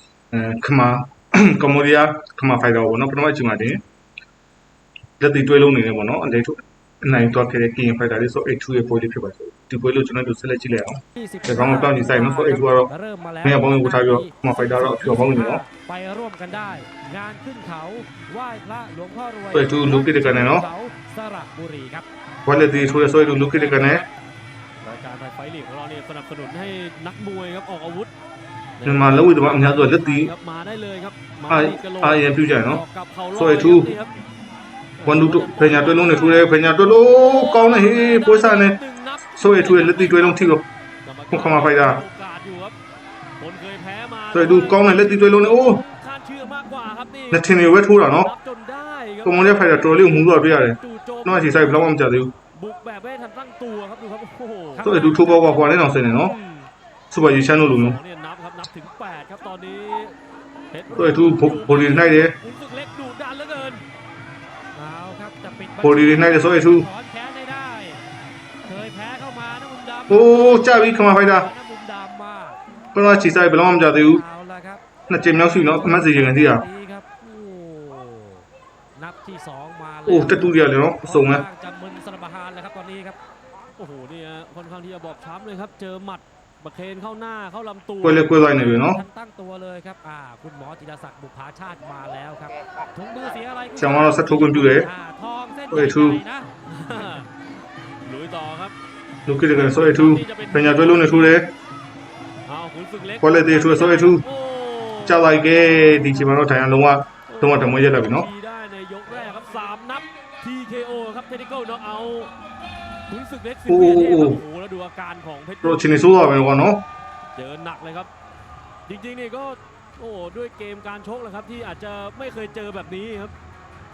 ။အဲခမာကမ္ဘောဒီးယားခမာ Fighter ပေါ့နော်ပထမအချိန်မှာတင်လက်တီတွဲလုံးနေနေပေါ့နော်အလေးထုတ်အနိုင်တော့ခဲ့တဲ့ King Fighter လေးဆို82ရဲ့ပိုလေးဖြစ်ပါဆိုဒီပိုလေးကိုကျွန်တော်တို့ဆက်လက်ကြည့်လိုက်အောင်။ဒါကြောင့်တော့တောင်းကြီးဆိုင်မှာဆို82ကတော့မင်းအပေါင်းကိုထားပြီးတော့ခမာ Fighter တော့အဖြောပေါင်းနေနော်။ไปร่วมกันได้ งานขึ้นเขาไหว้พระหลวงพ่อรวย82ลูกกิตกันเนาะสระบุรีครับวันละดีช่วยช่วยดูลูกกิตกันเนาะ ไปไฟลีกของเราเนี่ยสนับสนุนให้นักมวยครับออกอาวุธ มาแล้วอีกตัวอันนี้ตัวเล็กตีมาได้เลยครับมาที่กระโหลกไอ้เอ็มพิวใจเนาะซอยทูวันดูเพญาตัวลงเนี่ยทูเลยเพญาตัวลงกองนะเฮ้โพสต์เนี่ยซอยทูเล็กตีตัวลงที่ก็คงเข้ามาไฟได้ซอยดูกองเนี่ยเล็กตีตัวลงเนี่ยโอ้လက်ထင်တွေဝဲထိုးတာနော်ကွန်မွန်ရဲ့ဖိုင်တာတော်လေးကိုမူးတော့တွေ့ရတယ်။နောက်အချိန်ဆိုင်ဘယ်တော့မှမကြသေးဘူး။ บุกแบบไม่ทันตั้งตัวครับดูครับโอ้โหก็เลยดูทูบอลพอได้หน่อยเสร็จเนาะสบายอยู่ชั้นนู้นเนาะเนี่ยนับครับนับถึงแปดครับตอนนี้ก็เลยทูโพลีได้เลยสึกเล็กดุดันเหลือเกินเอาครับจะปิดโพลีได้เลยโซ่ไอ้ทูเคยแพ้เข้ามานะมุมดำโอ้จ้าวิเข้ามาไฟดาเป็นว่าชีไซไปล้อมจ่าติวน่าเจมแน้วสิเนาะมันสิยังไงที่อะ นับที่สองมาโอ้แต่ตู้เดียวเลยเนาะสูงนะจันมึนสลับหานเลยครับตอนนี้ครับโอ้โหเนี่ยค่อนข้างที่จะบอบช้ำเลยครับ เจอหมัดบะเคนเข้าหน้าเข้าลำตัวกล้วยเล็กกวยลอยหนึ่งเนาะตั้งตัวเลยครับอ่าคุณหมอจิรศักดิ์บุพาชาติมาแล้วครับถุงมือเสียอะไรจังหวะสักทุกคนอยู่เลยทองเส้นใหญ่นะลุยต่อครับลูกกิเลสโซเอทูเป็นยาด้วยลูกในทูเลยကိုလေတီထူဆိုရထူကြောက်လိုက်ကေဒီချိန်မှာတော့ထိုင်အောင်လုံးဝလုံးဝတမွေးရက်လိုက်ပြီ ยกแรกครับสามนับ TKO ครับเทคนิคอลน็อกเอาขุนศึกเล็กสิบเวียเนี่ยครัโอ้โหแล้วดูอาการของเพชร 떨어지는 수가 많이 가 노? เจอหนักเลยครับ จริงๆนี่ก็โอ้ด้วยเกมการชกแหละครับที่อาจจะไม่เคยเจอแบบนี้ครับ